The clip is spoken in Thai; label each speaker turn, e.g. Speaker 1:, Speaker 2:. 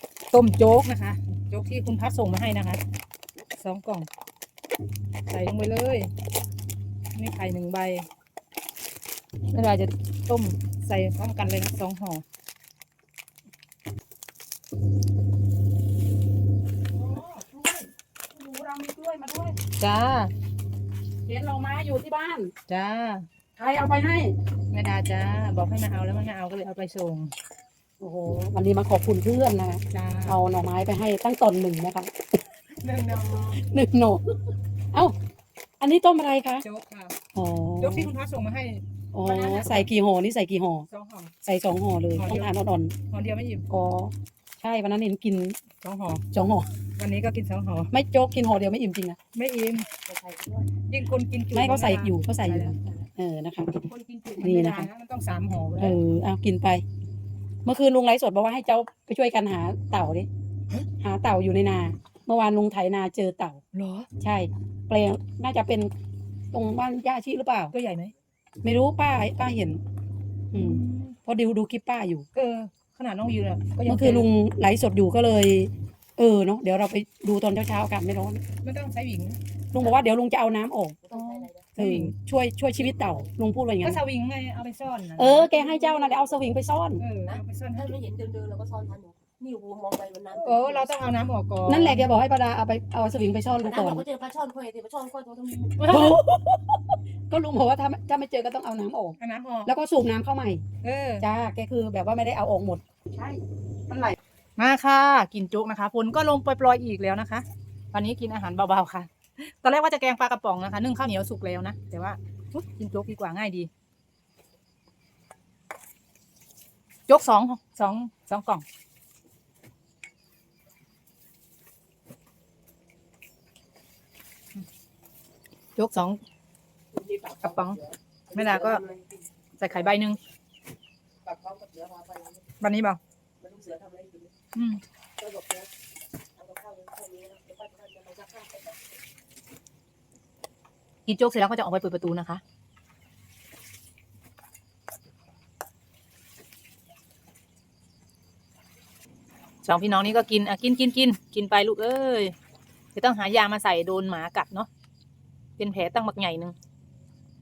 Speaker 1: ต้มโจ๊กนะคะ โจ๊กที่คุณพัดส่งมาให้นะคะสองกล่อง ใส่ลงไปเลยนี่ไข่หนึ่งใบไม่ได้จะต้มใส่พร้อมกันเลยนะสองห่อ
Speaker 2: ดูเรามีกล้วยมาด้วย
Speaker 1: จ้า
Speaker 2: เห็นเรามาอยู่ที่บ้าน
Speaker 1: จ้า
Speaker 2: ใครเอาไปให้
Speaker 1: แม่ดาจ้า บอกให้มาเอาแล้วไม่เอาก็เลยเอาไปส่ง
Speaker 2: โอ้โหวันนี้มาขอบคุณเพื่อนนะคะ
Speaker 1: จ้า
Speaker 2: เอาหน่อไม้ไปให้ตั้งตอนหนึ่งนะคะ
Speaker 1: หนึ่งดอก
Speaker 2: หนึ่งหน่อเอ้า อันนี้ต้มอะไรคะ
Speaker 1: โจ๊กค่ะ
Speaker 2: อ๋อ
Speaker 1: โจ๊กที่คุณพัดส่งมาให้
Speaker 2: อ๋อใส่กี่ห่อนี่ใส่กี่ห่อ
Speaker 1: สองห่อ
Speaker 2: ใส่สองห่อเลย
Speaker 1: ห่อ
Speaker 2: ต้
Speaker 1: เดี
Speaker 2: อง
Speaker 1: ยว
Speaker 2: ทานอ่อน
Speaker 1: ห่อเดียวไม่อิ่ม
Speaker 2: ๆอ๋อใช่วันนั้นเห็นกิน
Speaker 1: สองห่อ
Speaker 2: สองห่อ
Speaker 1: วันนี้ก็กินสองห่อ
Speaker 2: ไม่โจ๊กกินห่อเดียวไม่อิ่มจริงนะ
Speaker 1: ไม่อิ่มยิ่งคนกินจุ
Speaker 2: ไม่เขาใส่อยู่เขาใส่อยู่
Speaker 1: แล้ว
Speaker 2: เออนะคะ
Speaker 1: คนกินจุ
Speaker 2: นี่
Speaker 1: นี่
Speaker 2: นะ
Speaker 1: นะคะคะ มันต้องสามห่อไป
Speaker 2: เอ
Speaker 1: แล้ว
Speaker 2: อเอากินไป เมื่อคืนลุงไลฟ์สดบอกว่าให้เจ้าไปช่วยกันหาเต่าดิหาเต่าอยู่ในนา เมื่อวานลุงไถนาเจอเต่า
Speaker 1: เหรอ
Speaker 2: ใช่ แปลงน่าจะเป็นตรงบ้านย่าชีหรือเปล่า
Speaker 1: ตัวใหญ่ไหม
Speaker 2: ไม่รู้ป้าป้าเห็น อืมเพอดิวดูคลิปป้าอยู่
Speaker 1: เออ ขนาดน้องยืนอะก็ยัง
Speaker 2: เมื่อคืนลุงไลฟ์สดอยู่ก็เลย เออเนาะเดี๋ยวเราไปดูตอนเช้าๆอากาศไม่ร้อน
Speaker 1: ไม่ต้องใช้หวิง
Speaker 2: ลุงบอกว่าเดี๋ยวลุงจะเอาน้ำออก
Speaker 1: อ๋อ
Speaker 2: เออช่วยช่วยชีวิตเต่าลุงพูดว่าอย่าง
Speaker 1: ก็
Speaker 2: นั้น
Speaker 1: สวิงไงเอาไปซ่อนนะ
Speaker 2: เออแกให้เจ้านะเดี๋ยวเอาสวิงไปซ่อน
Speaker 1: เออเอาไปซ่อน
Speaker 3: ถ้าไม่เห็นเดินเดินเราก็ซ่อนทันอยู่นี่วูมองไปวันนั้น
Speaker 1: เออเราต้องเอาน้ำออกก่อน
Speaker 2: นั่นแหละแกบอกให้ป้าดาเอาไปเอาสวิงไปซ่อนลุง
Speaker 3: น้ำ
Speaker 2: ก่อ
Speaker 3: เรา
Speaker 2: น
Speaker 3: ก็เจอปลาช่อนค่อยแต่ปลาช่อนค่อยตัวต้องมี
Speaker 2: ก็ลุงบอกว่าถ้าถ้าไม่เจอก็ต้องเอาน้ำออก
Speaker 1: เอาน้ำออก
Speaker 2: แล้วก็สูบน้ำเข้าใหม่
Speaker 1: เออ
Speaker 2: จ้าแกคือแบบว่าไม่ได้เอาออกหมด ใช่มันไหล
Speaker 1: มาค่ะ กินโจ๊กนะคะฝนก็ลงปล่อยๆอีกแล้วนะคะ วันนี้กินอาหารเบาๆค่ะ ตอนแรกว่าจะแกงปลากระป๋องนะคะ นึ่งข้าวเหนียวสุกแล้วนะ แต่ว่าอุ๊ยกินโจ๊กดีกว่าง่ายดี โจ๊กสองสองสองกล่อง โจ๊กสองกระป๋องไม่ดาก็ใส่ไข่ใบหนึ่งวันนี้เปล่าอืม กินโจ๊กเสร็จแล้วก็จะออกไปเปิดประตูนะคะ สองพี่น้องนี้ก็กินอะกินกินกินกินไปลูกเอ้ยจะต้องหายามาใส่โดนหมากัดเนาะเป็นแผลตั้งบักใหญ่หนึ่ง